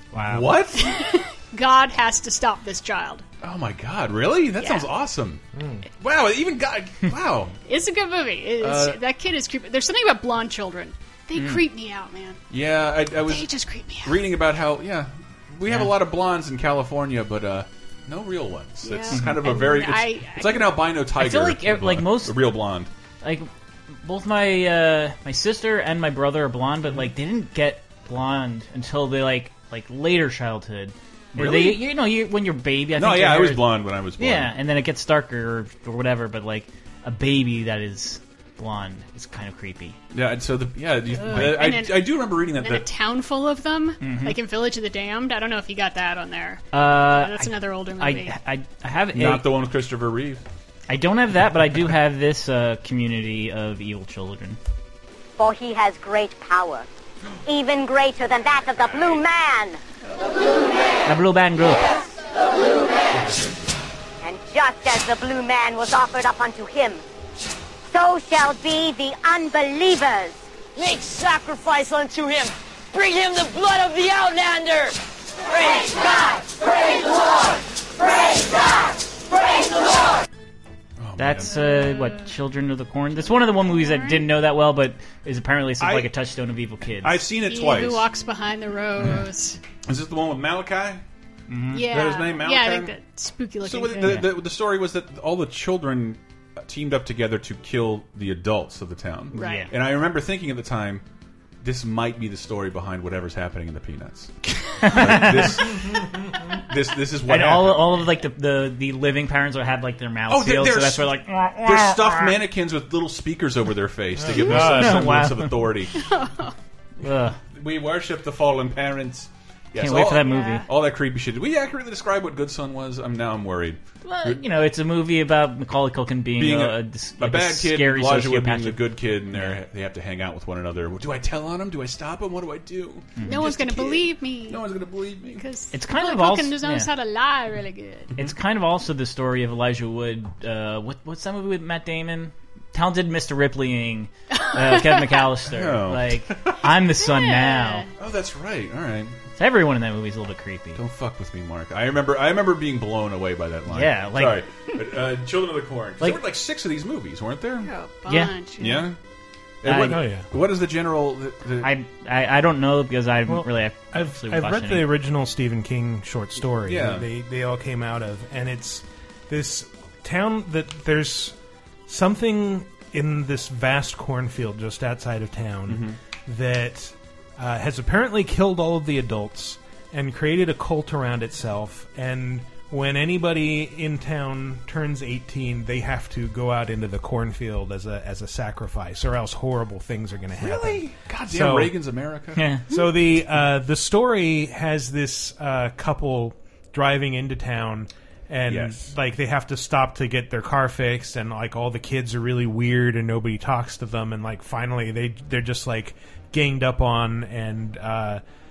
Wow. What? God has to stop this child. Oh my god, really? That Yeah. sounds awesome. Hmm. Wow, even God wow. It's a good movie. It is, Uh, that kid is creepy. There's something about blonde children. They Hmm. creep me out, man. Yeah, I, I They was just creep me out. reading about how yeah, we have a lot of blondes in California, but uh no real ones. It's Yeah. kind of a And very it's, I- it's like an albino tiger. feel like ev- like blonde, most- a real blonde. like both my uh, my sister and my brother are blonde, but like they didn't get blonde until they like like later childhood. Really? They- you know, you, when you're a baby. I No, think your yeah, I hair was is- blonde when I was blonde. Yeah, and then it gets darker or, or whatever. But like a baby that is blonde is kind of creepy. Yeah, and so the yeah, you, the- I, And then- I do remember reading that And then a that town full of them, like in Village of the Damned. I don't know if you got that on there. Mm-hmm. Uh, That's another older movie. I, I I have not a, the one with Christopher Reeve. I don't have that, but I do have this uh, community of evil children. For he has great power, even greater than that of the Blue Man. The blue band group. And just as the Blue Man was offered up unto him, so shall be the unbelievers. Make sacrifice unto him. Bring him the blood of the outlander. Praise God! Praise the Lord! Praise God! Praise the Lord! Oh, That's uh, what Children of the Corn. That's one of the one movies that didn't know that well, but is apparently some, I- like a touchstone of evil kids. I've seen it He twice. who walks behind Hmm. the rose. Is this the one with Malachi? Hmm. Yeah, That his name, yeah, I Malachi? think that spooky looking So what thing. the, the, the story was that all the children teamed up together to kill the adults of the town. Right. And I remember thinking at the time, this might be the story behind whatever's happening in the Peanuts. Like, this, this, this is what and all, happened. all of like the, the the living parents would have like their mouths Oh, they're- sealed, so they're that's where like They're stuffed mannequins with little speakers over their face to give them some God. semblance Wow. of authority. ugh. We worship the fallen parents. Can't wait for that movie. All that creepy shit. Did we accurately describe what Good Son was? I'm now I'm worried. Well, you know, it's a movie about Macaulay Culkin being, being a, a, dis- a like bad kid, scary Lajua sociopath. being a good kid, and they're they have to hang out with one another. Well, do I tell on him? Do I stop him? What do I do? Hmm. No one's going to believe me. No one's going to believe me. Because It's kind of Culkin als- just knows yeah. how to lie really good. It's kind of also the story of Elijah Wood. Uh, what, what's that movie with Matt Damon? Talented Mr. Ripleying uh, Kevin McAllister. Oh. Like, I'm the son now. Oh, that's right. All right. So everyone in that movie is a little bit creepy. Don't fuck with me, Mark. I remember. I remember being blown away by that line. Yeah, like- sorry. But, uh, Children of the Corn. 'Cause Like- there were like six of these movies, weren't there? Yeah. Oh, bunch, Yeah. And I- what, Oh, yeah. What is the general? The, the, I, I I don't know because I haven't Well, really I've, actually I've watched read any. the original Stephen King short story Yeah. that they, they all came out of, and it's this town that there's something in this vast cornfield just outside of town Mm-hmm. that uh, has apparently killed all of the adults and created a cult around itself. And when anybody in town turns 18, they have to go out into the cornfield as a, as a sacrifice, or else horrible things are going to happen. Really? Goddamn So- Reagan's America. so the uh, the story has this uh, couple driving into town, and Yes. like they have to stop to get their car fixed, and like all the kids are really weird, and nobody talks to them, and like finally they they're just like ganged up on and. Uh,